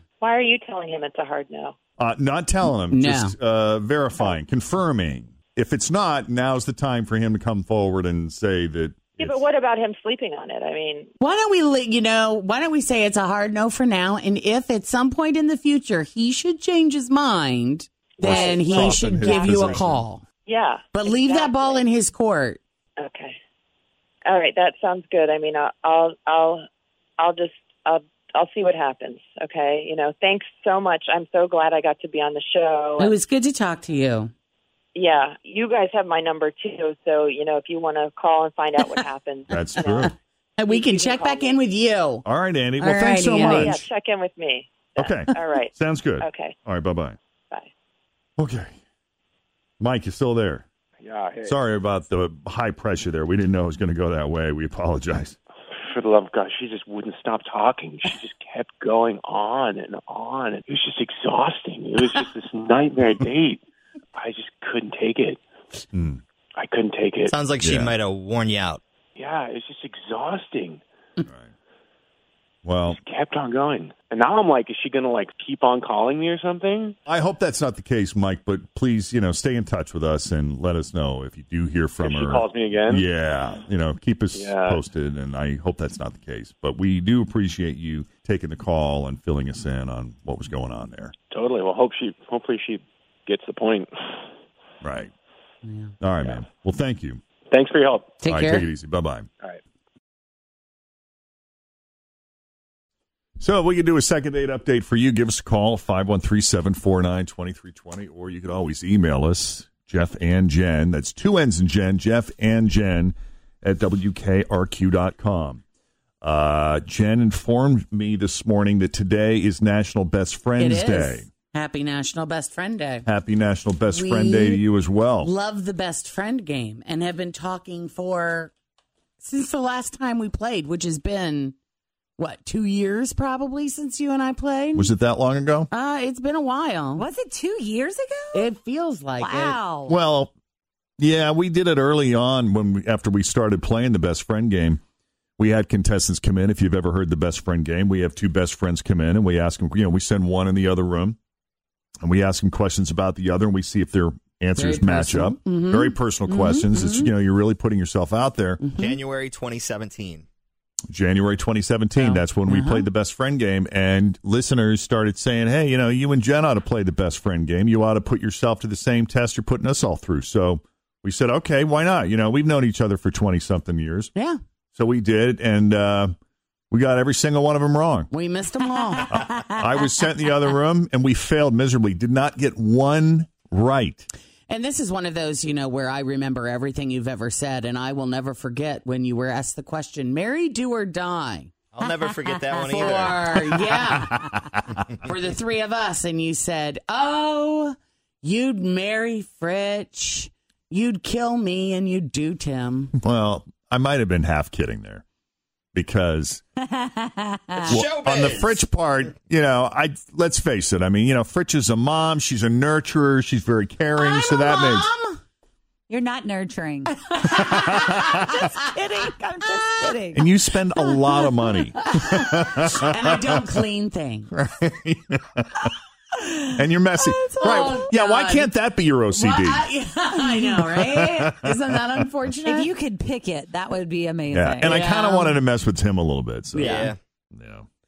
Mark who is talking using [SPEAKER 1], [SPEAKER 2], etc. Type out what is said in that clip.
[SPEAKER 1] why are you telling him it's a hard no?
[SPEAKER 2] Uh, not telling him,
[SPEAKER 3] No.
[SPEAKER 2] just uh, verifying, confirming. If it's not, now's the time for him to come forward and say that.
[SPEAKER 1] Yeah,
[SPEAKER 2] it's-
[SPEAKER 1] but what about him sleeping on it? I mean,
[SPEAKER 3] Why don't we, li- you know, why don't we say it's a hard no for now? And if at some point in the future he should change his mind,
[SPEAKER 2] Or
[SPEAKER 3] then he
[SPEAKER 2] soften
[SPEAKER 3] should
[SPEAKER 2] his
[SPEAKER 3] give you a
[SPEAKER 2] position.
[SPEAKER 3] call.
[SPEAKER 1] yeah.
[SPEAKER 3] But leave that ball in his court.
[SPEAKER 1] Okay. All right, that sounds good. I mean, I'll I'll I'll, I'll just I'll, I'll see what happens. Okay. You know, thanks so much. I'm so glad I got to be on the show.
[SPEAKER 3] It was good to talk to you.
[SPEAKER 1] yeah, you guys have my number too. So you know, if you want to call and find out what happened,
[SPEAKER 2] That's true.
[SPEAKER 3] And we can check back in with you.
[SPEAKER 2] All right, Andy. Well, thanks so
[SPEAKER 1] yeah,
[SPEAKER 2] much.
[SPEAKER 1] check in with me.
[SPEAKER 2] Okay.
[SPEAKER 1] All right.
[SPEAKER 2] Sounds good.
[SPEAKER 1] Okay.
[SPEAKER 2] All right. Bye bye.
[SPEAKER 1] Bye.
[SPEAKER 2] Okay. Mike, you still there?
[SPEAKER 4] Yeah. Hey,
[SPEAKER 2] Sorry about the high pressure there. We didn't know it was going to go that way. We apologize.
[SPEAKER 4] For the love of God, she just wouldn't stop talking. She just kept going on and on. It was just exhausting. It was just this nightmare date. I just couldn't take it. I couldn't take it.
[SPEAKER 5] Sounds like she might have worn you out.
[SPEAKER 4] Yeah, it's just exhausting.
[SPEAKER 2] Well,
[SPEAKER 4] Kept on going, and now I'm like, is she gonna like keep on calling me or something?
[SPEAKER 2] I hope that's not the case, Mike, but please, you know, stay in touch with us and let us know if you do hear from
[SPEAKER 4] If
[SPEAKER 2] her.
[SPEAKER 4] she calls me again?
[SPEAKER 2] Yeah. You know, keep us
[SPEAKER 4] Yeah.
[SPEAKER 2] posted, and I hope that's not the case. But we do appreciate you taking the call and filling us in on what was going on there.
[SPEAKER 4] Totally. Well, hope she, hopefully she gets the point.
[SPEAKER 2] Right. All right, man. Well, thank you.
[SPEAKER 4] Thanks for your help.
[SPEAKER 2] All right, Take it easy. Bye bye.
[SPEAKER 4] All right.
[SPEAKER 2] So if we can do a second date update for you, give us a call, 513-749-2320, or you could always email us, Jeff and Jen. That's two N's and Jen, Jeff and Jen at WKRQ.com. Uh, Jen informed me this morning that today is National Best
[SPEAKER 3] It
[SPEAKER 2] Friends
[SPEAKER 3] is.
[SPEAKER 2] Day.
[SPEAKER 3] Happy National Best Friend Day.
[SPEAKER 2] Happy National Best
[SPEAKER 3] We
[SPEAKER 2] Friend Day to you as well.
[SPEAKER 3] Love the best friend game and have been talking for since the last time we played, which has been what, two years probably since you and I played?
[SPEAKER 2] Was it that long ago?
[SPEAKER 3] uh, it's been a while.
[SPEAKER 6] Was it two years ago?
[SPEAKER 3] It feels like it.
[SPEAKER 6] wow.
[SPEAKER 2] Well, yeah, we did it early on when we, after we started playing the best friend game. We had contestants come in. If you've ever heard the best friend game, we have two best friends come in and we ask them, you know, we send one in the other room and we ask them questions about the other and we see if their answers
[SPEAKER 3] Very
[SPEAKER 2] match
[SPEAKER 3] personal. Mm-hmm.
[SPEAKER 2] up.
[SPEAKER 3] Mhm.
[SPEAKER 2] Very personal questions. It's, you know, you're really putting yourself out there.
[SPEAKER 3] Mm-hmm.
[SPEAKER 5] January 2017.
[SPEAKER 2] January 2017, that's when we played the best friend game, and listeners started saying, "Hey, you know, you and Jen ought to play the best friend game. You ought to put yourself to the same test you're putting us all through." So we said, "Okay, why not? You know, we've known each other for 20 something years,
[SPEAKER 3] Yeah.
[SPEAKER 2] so we did, and uh, we got every single one of them wrong.
[SPEAKER 3] We missed them all.
[SPEAKER 2] I was sent in the other room, and we failed miserably. Did not get one right.
[SPEAKER 3] And this is one of those, you know, where I remember everything you've ever said, and I will never forget when you were asked the question, "Marry, do or die?"
[SPEAKER 5] I'll never forget that one
[SPEAKER 3] For
[SPEAKER 5] either.
[SPEAKER 3] yeah, for the three of us, and you said, "Oh, you'd marry Fritch, you'd kill me, and you'd do Tim."
[SPEAKER 2] Well, I might have been half kidding there because Well, on the Fritch part, you know, I let's face it. I mean, you know, Fritch is a mom. She's a nurturer. She's very caring.
[SPEAKER 3] I'm
[SPEAKER 2] so
[SPEAKER 3] a
[SPEAKER 2] that
[SPEAKER 3] mom.
[SPEAKER 2] makes
[SPEAKER 6] You're not nurturing. just kidding. I'm just kidding.
[SPEAKER 2] and you spend a lot of money,
[SPEAKER 3] and I don't clean things.
[SPEAKER 2] and you're messy, right?
[SPEAKER 3] Oh,
[SPEAKER 2] yeah. Why
[SPEAKER 3] God.
[SPEAKER 2] can't that be your
[SPEAKER 3] Well,
[SPEAKER 2] OCD?
[SPEAKER 3] I, I know, right? Isn't that unfortunate?
[SPEAKER 6] If you could pick it, that would be amazing.
[SPEAKER 2] yeah, and I kind of
[SPEAKER 3] Yeah.
[SPEAKER 2] wanted to mess with him a little bit. So
[SPEAKER 5] Yeah.
[SPEAKER 2] yeah.